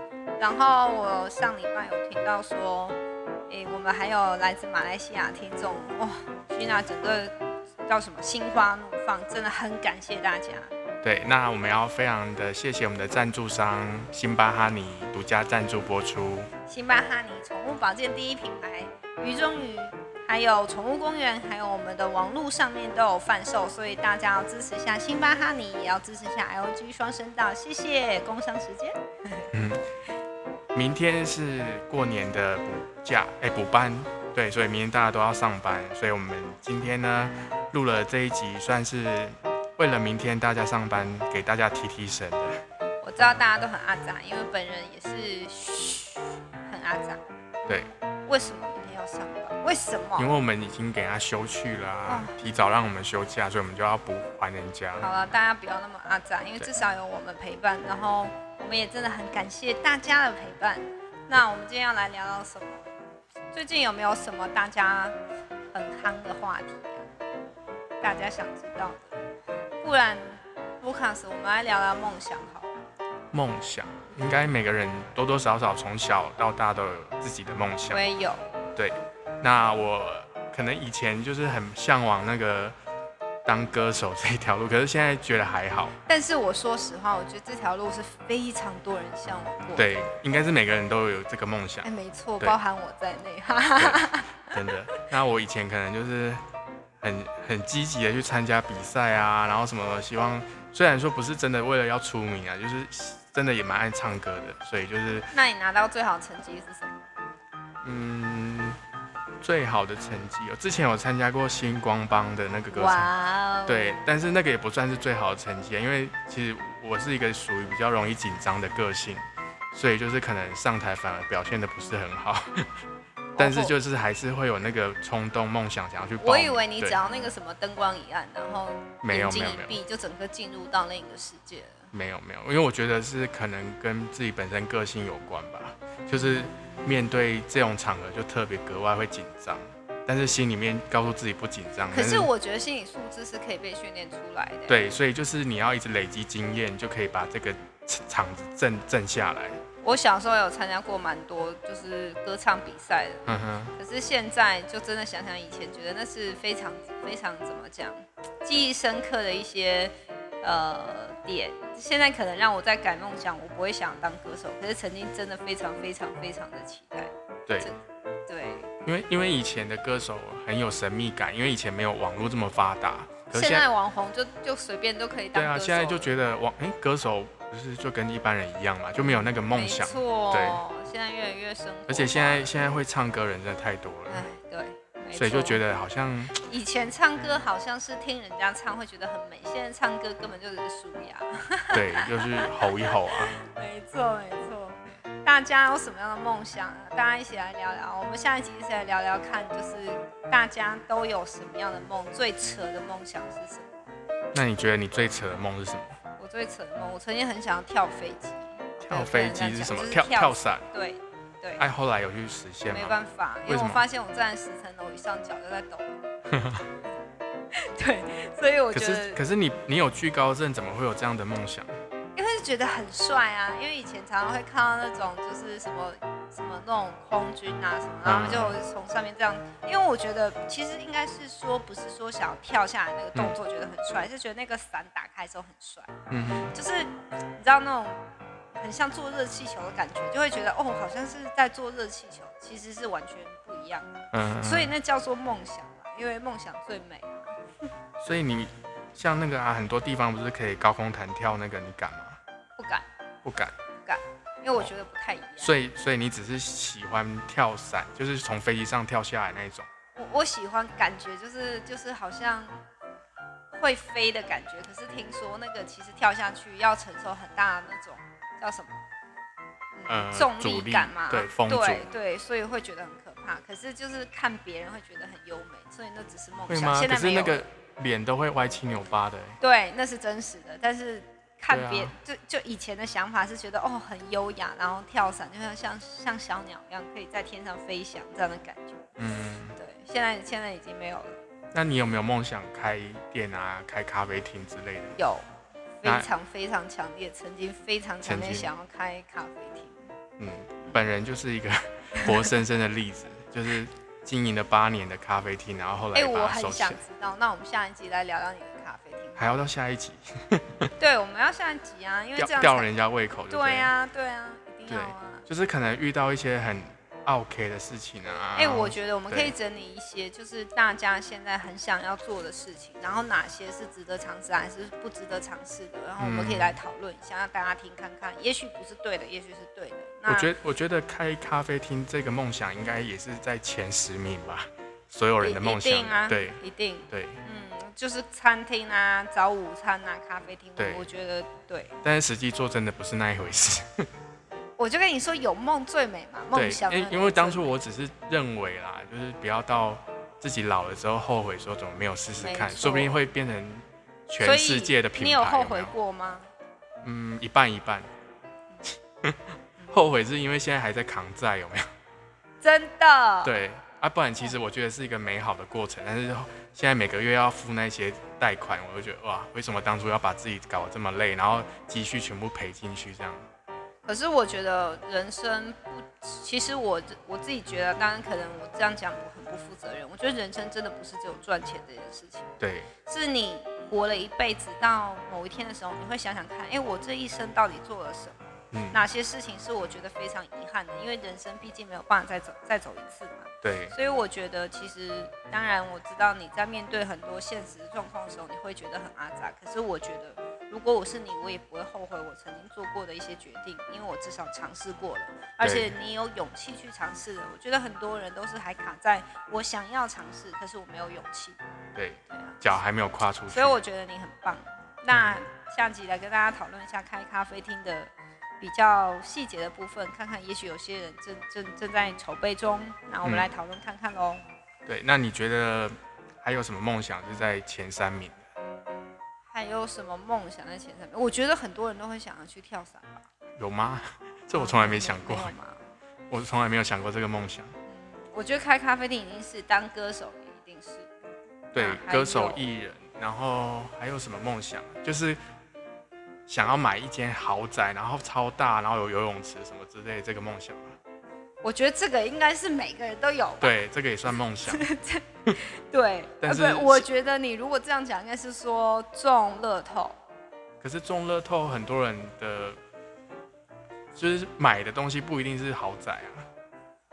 然后我上礼拜有听到说，诶，我们还有来自马来西亚听众，哇、君娜整个叫什么心花怒放，真的很感谢大家。对，那我们要非常的谢谢我们的赞助商辛巴哈尼独家赞助播出。辛巴哈尼宠物保健第一品牌鱼中鱼，还有宠物公园，还有我们的网络上面都有贩售，所以大家要支持一下辛巴哈尼，也要支持一下 LG 双声道，谢谢。工商时间。明天是过年的补假，哎，补班，对，所以明天大家都要上班，所以我们今天呢录了这一集，算是为了明天大家上班，给大家提提神的。我知道大家都很阿杂，因为本人也是嘘很阿杂。对，为什么明天要上班？为什因么？为我们已经给他休去了、啊，提早让我们休假，所以我们就要补还人家。好了，大家不要那么阿杂，因为对至少有我们陪伴，然后我们也真的很感谢大家的陪伴。那我们今天要来聊到什么？最近有没有什么大家很夯的话题啊、大家想知道的？不然，卢卡斯，我们来聊聊梦想好了。梦想应该每个人多多少少从小到大都有自己的梦想我。也有，那我可能以前就是很向往那个当歌手这一条路，可是现在觉得还好。但是我说实话，我觉得这条路是非常多人向往过的。对，应该是每个人都有这个梦想哎，，没错，对包含我在内， 哈哈。真的。那我以前可能就是很很积极的去参加比赛啊，然后什么希望，虽然说不是真的为了要出名啊，就是真的也蛮爱唱歌的，所以就是那你拿到最好成绩是什么？嗯，最好的成绩哦，之前有参加过星光帮的那个歌唱，哇哦！对，，但是那个也不算是最好的成绩，因为其实我是一个属于比较容易紧张的个性，所以就是可能上台反而表现的不是很好，哦 但是就是还是会有那个冲动梦想想要去报名。我以为你对只要那个什么灯光一暗，然后没有眼没睛有一没有闭，就整个进入到另一个世界了。没有没有，因为我觉得是可能跟自己本身个性有关吧，就是面对这种场合就特别格外会紧张，但是心里面告诉自己不紧张。可但是我觉得心理素质是可以被训练出来的。，对，所以就是你要一直累积经验，就可以把这个场子震震下来。我小时候有参加过蛮多就是歌唱比赛的，嗯哼，可是现在就真的想想以前，觉得那是非常非常怎么讲，记忆深刻的一些呃点。现在可能让我在改梦想，我不会想当歌手，可是曾经真的非常非常非常的期待。对，对，因为因为以前的歌手很有神秘感，因为以前没有网络这么发达，可是现现在在网红就就随便都可以对当歌手了。啊，现在就觉得网哎、歌手不是就跟一般人一样嘛，就没有那个梦想没。错，对现在越来越生活化，而且现在现在会唱歌人真的太多哎了，对，没所以就觉得得好像以前唱歌好像是听人家唱会觉得很美，现在唱歌根本就是舒压。对，就是吼一吼啊。 没错，没错。大家有什么样的梦想啊？大家一起来聊聊。我们下一集一起来聊聊看，就是大家都有什么样的梦，最扯的梦想是什么？那你觉得你最扯的梦是什么？我最扯的梦，我曾经很想要跳飞机。跳飞机是什么？就是跳跳跳伞？对对，哎，后来有去实现没吗？办法，因为为什我么发现我站在十层楼以上，脚就在 抖。对，所以我可觉是得，可是你你有惧高症，怎么会有这样的梦想？因为觉得很帅啊，因为以前常常会看到那种就是什么什么那种空军啊什么，然后他们就从上面这样，因为我觉得其实应该是说不是说想要跳下来那个动作觉得很帅，是觉得那个伞打开之后很帅，嗯哼。就是你知道那种很像坐热气球的感觉，就会觉得哦好像是在坐热气球，其实是完全不一样的。嗯，所以那叫做梦想嘛，因为梦想最美。啊所以你像那个啊，很多地方不是可以高空弹跳那个，你敢吗？不敢，不敢。因为我觉得不太一样。所以所以你只是喜欢跳伞，就是从飞机上跳下来那一种。我我喜欢感觉就是就是好像会飞的感觉，可是听说那个其实跳下去要承受很大的那种叫什么？嗯呃重阻力力感嘛，对风阻对对，所以会觉得很可怕。可是就是看别人会觉得很优美，所以那只是梦会想。吗？现可在是没那有，个脸都会歪七扭八的欸。对，那是真实的。但是看对啊别、就就以前的想法是觉得哦很优雅，然后跳伞就像像像小鸟一样可以在天上飞翔这样的感觉。嗯，现在现在已经没有了，那你有没有梦想开店啊，开咖啡厅之类的？有非那常非常强烈，曾经非常强烈曾经想要开咖啡厅。嗯，本人就是一个活生生的例子， 就是经营了八年的咖啡厅，然后后哎、来我把它收很起想来，知道，那我们下一集来聊聊你的咖啡厅。 还要到下一集对，我们要下一集啊，因为吊这样吊才人家胃口就对呀、啊，对啊，一定要啊。就是可能遇到一些很 OK 的事情啊。哎、然后我觉得我们可对以整理一些，就是大家现在很想要做的事情，然后哪些是值得尝试，还是不值得尝试的，然后我们可以嗯来讨论一下，让大家听看看，也许不是对的，也许是对的。那我觉得我觉得开咖啡厅这个梦想应该也是在前十名吧，所有人的梦一想定。啊，对一定，对，嗯，就是餐厅啊、早午餐啊、咖啡厅，对我我觉得对。但是实际做真的不是那一回事。我就跟你说，有梦最美嘛，对梦想，啊真因的因为当初最美我只是认为啦，就是不要到自己老了之后后悔说怎么没有试试看，没错说不定会变成全世界的品牌。所以你有后没悔过吗？嗯，一半一半。 后悔是因为现在还在扛债，有没有？真的，对啊，不然其实我觉得是一个美好的过程，但是现在每个月要付那些贷款，我就觉得哇，为什么当初要把自己搞得这么累，然后积蓄全部赔进去这样？可是我觉得人生不，其实我我自己觉得，当然可能我这样讲我很不负责任。我觉得人生真的不是只有赚钱这件事情，对，是你活了一辈子，到某一天的时候，你会想想看，哎、我这一生到底做了什么？嗯，哪些事情是我觉得非常遗憾的？因为人生毕竟没有办法再走再走一次嘛。对，所以我觉得，其实当然我知道你在面对很多现实状况的时候，你会觉得很阿杂。可是我觉得，如果我是你，我也不会后悔我曾经做过的一些决定，因为我至少尝试过了，而且你有勇气去尝试的。我觉得很多人都是还卡在我想要尝试，可是我没有勇气。对，对啊，脚还没有跨出去。所以我觉得你很棒。那下集来跟大家讨论一下开咖啡厅的比较细节的部分，看看也许有些人正正正在筹备中，那我们嗯来讨论看看喽。对，那你觉得还有什么梦想是在前三名？还有什么梦想在前三名？我觉得很多人都会想要去跳伞吧，有吗？ 这我从来没想过没，有吗？我从来没有想过这个梦想。我觉得开咖啡店一定是，当歌手也一定是。对啊那，还歌手有艺人，然后还有什么梦想？就是想要买一间豪宅，然后超大，然后有游泳池什么之类，这个梦想吧。我觉得这个应该是每个人都有吧。对，这个也算梦想。对，但呃是不，我觉得你如果这样讲，应该是说中乐透。可是中乐透很多人的就是买的东西不一定是豪宅啊。